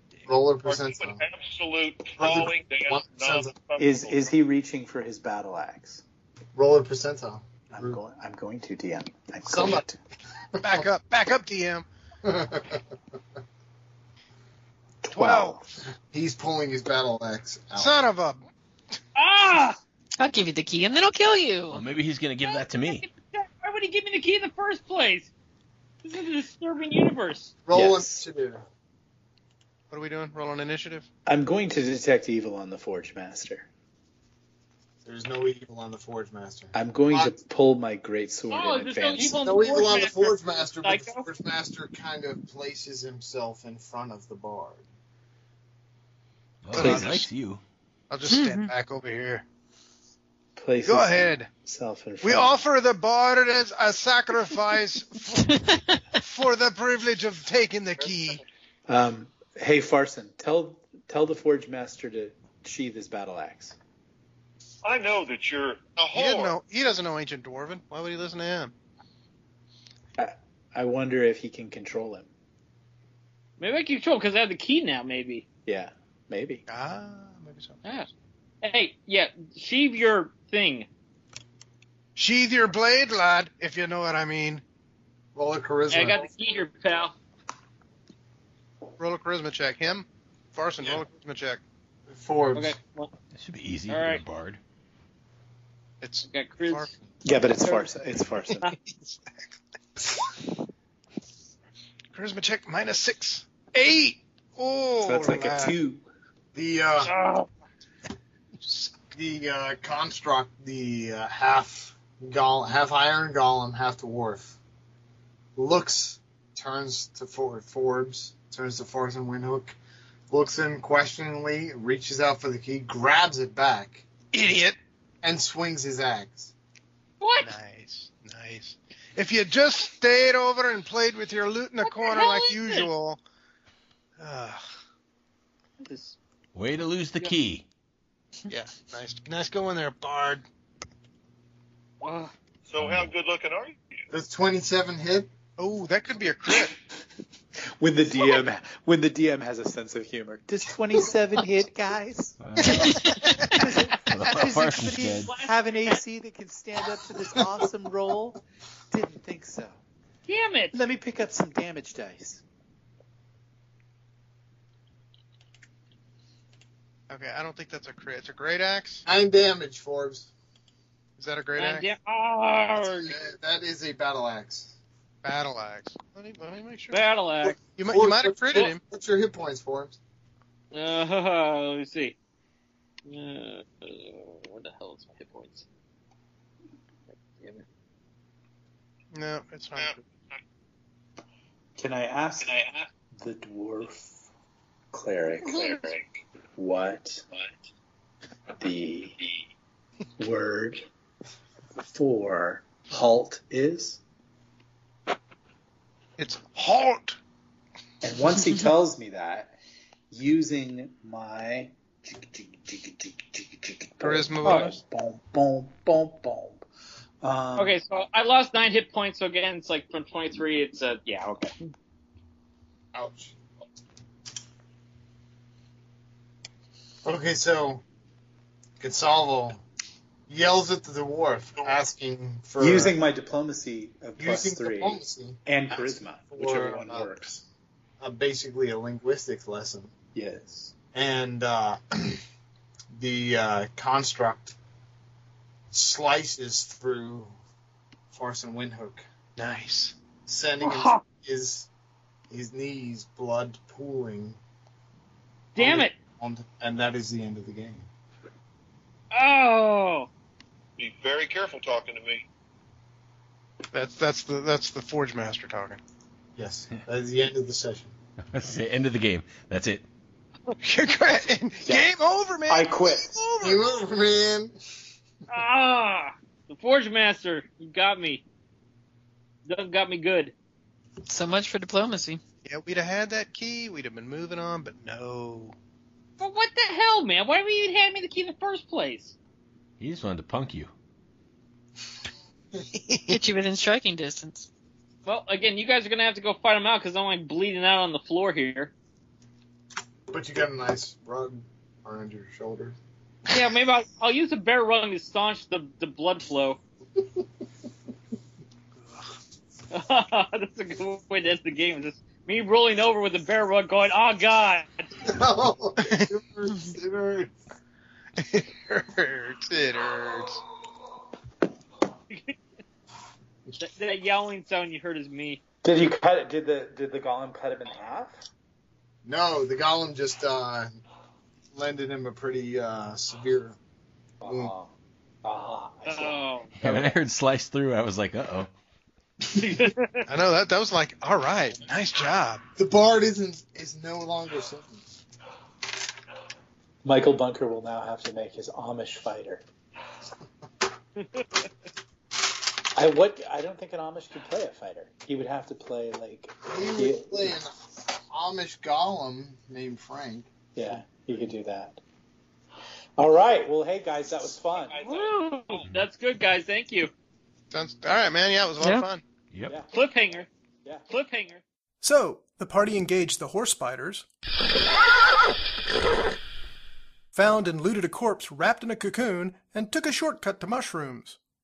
Roll a Are you percentile. an absolute crawling One down sounds- Is is he reaching for his battle axe? Roll a percentile. I'm Mm-hmm. going. I'm going to DM. I'm going Somebody. to. Back up. Back up, DM. Twelve. He's pulling his battle axe out. Son of a. Ah! I'll give you the key and then I'll kill Well, you. maybe he's gonna give that to me. Why would he give me the key in the first place? This is a disturbing universe. Roll Yes. initiative. What are we doing? Roll on initiative. I'm going to detect evil on the Forge Master. There's no evil on the Forge Master. I'm going to What? pull my great sword Oh, and there's no advance. evil on No the evil on the Forge Forge Master, Master, but the psycho. Forge Master kind of places himself in front of the bard. Oh, Please. he likes you. I'll just Mm-hmm. stand back over here. place Go ahead. Self in front. We offer the bard as a sacrifice for, for the privilege of taking the key. Um, hey Farson, tell tell the Forge Master to sheathe his battle axe. I know that you're a He didn't whore. know. He doesn't know ancient dwarven. Why would he listen to him? I wonder if he can control him. Maybe I can control because I have the key now, maybe. Yeah, maybe. Ah, maybe so. Yeah. Hey, yeah, sheave your thing. Sheathe your blade, lad, if you know what I mean. Roll a charisma. Hey, I got the key here, pal. Roll a charisma check. Him, Farson. Roll a charisma check. Forbes. Okay, well, This should be easy. All All right. right. bard. It's I got Chris. Farson. Yeah, but it's Farson. It's Farson. charisma check minus six, eight. Oh, So that's like a lad. Ah. two. The uh, Oh, the uh, construct, the uh, half gol- half iron golem, half dwarf, looks, turns to For- Forbes, turns to Forbes and Windhook, looks in questioningly, reaches out for the key, grabs it back, Idiot. and swings his axe. what? Nice, nice. If you just stayed over and played with your loot in the What the corner hell like is this? usual. Ugh. This- Way to lose the key. yeah, nice, nice going there, Bard. uh, So how good looking are you? Does 27 hit? Oh, that could be a crit. When the DM when the DM has a sense of humor. Does twenty seven hit, guys? Does Farson's dead. anybody have an AC that can stand up to this awesome roll? Didn't think so. damn it. Let me pick up some damage dice. Okay, I don't think that's a crit. It's a great axe. Nine damage, Forbes. Is that a great And axe? Uh, yeah, arg. That- that is a battle axe. Battle axe. Let me, let me make sure. Battle axe. You, might- you might have What's- critted him. What's your hit points, Forbes? Uh, let me see. Uh, uh, where the hell is my hit points? Damn it. No, it's not. Can I ask the dwarf cleric what the word for halt is? It's halt. And once he tells me that, using my charisma bonus? Boom, boom, boom, boom. Um, Okay, so I lost nine hit points. So again, it's like from 23. It's uh, yeah, okay. Ouch. Okay, so Consalvo yells at the dwarf, asking for using my diplomacy of plus using three diplomacy, and Asking charisma, whichever for, one uh, works. uh, basically a linguistics lesson. Yes. and uh, the uh, construct slices through Farson Windhoek, Nice. sending him his his knees blood pooling, Damn it! on, and that is the end of the game. Oh, Be very careful talking to me. That's that's the that's the Forge Master talking. Yes, that is the end of the session. That's the end of the game. That's it. Game over, man. I quit. Game Game over. over, man. ah, the Forge Master, you got me. Doug got me good. So much for diplomacy. Yeah, we'd have had that key. We'd have been moving on, but no. But what the hell, man? Why were you even handing me the key in the first place? He just wanted to punk you. Get you within striking distance. Well, again, you guys are gonna have to go fight him out because I'm like bleeding out on the floor here. But you got a nice rug around your shoulder. Yeah, maybe I'll, I'll use a bear rug to staunch the, the blood flow. That's a good way to end the game. Just me rolling over with a bear rug, going, "Oh God!" oh, it hurts, it hurts. It hurts. It hurts. That, that yowling sound you heard is me. Did you cut it? Did the did the golem cut him in half? No, the golem just uh, lended him a pretty uh, severe Ah, ah, I see. Oh, And when I heard slice through, I was like, uh oh. I know that that was like, all right, nice job. The bard isn't is no longer sentenced. Michael Bunker will now have to make his Amish fighter. Oh. I what I don't think an Amish could play a fighter. He would have to play like He would Yeah. play an Amish golem named Frank. yeah, he could do that. All right. Well, hey guys, that was fun. Woo. that's good, guys. Thank you. Sounds all right, man. Yeah, it was a lot Yeah. of fun. Yep. Yeah. Cliffhanger. Yeah. Cliffhanger. So, the party engaged the horse spiders, found and looted a corpse wrapped in a cocoon, and took a shortcut to mushrooms.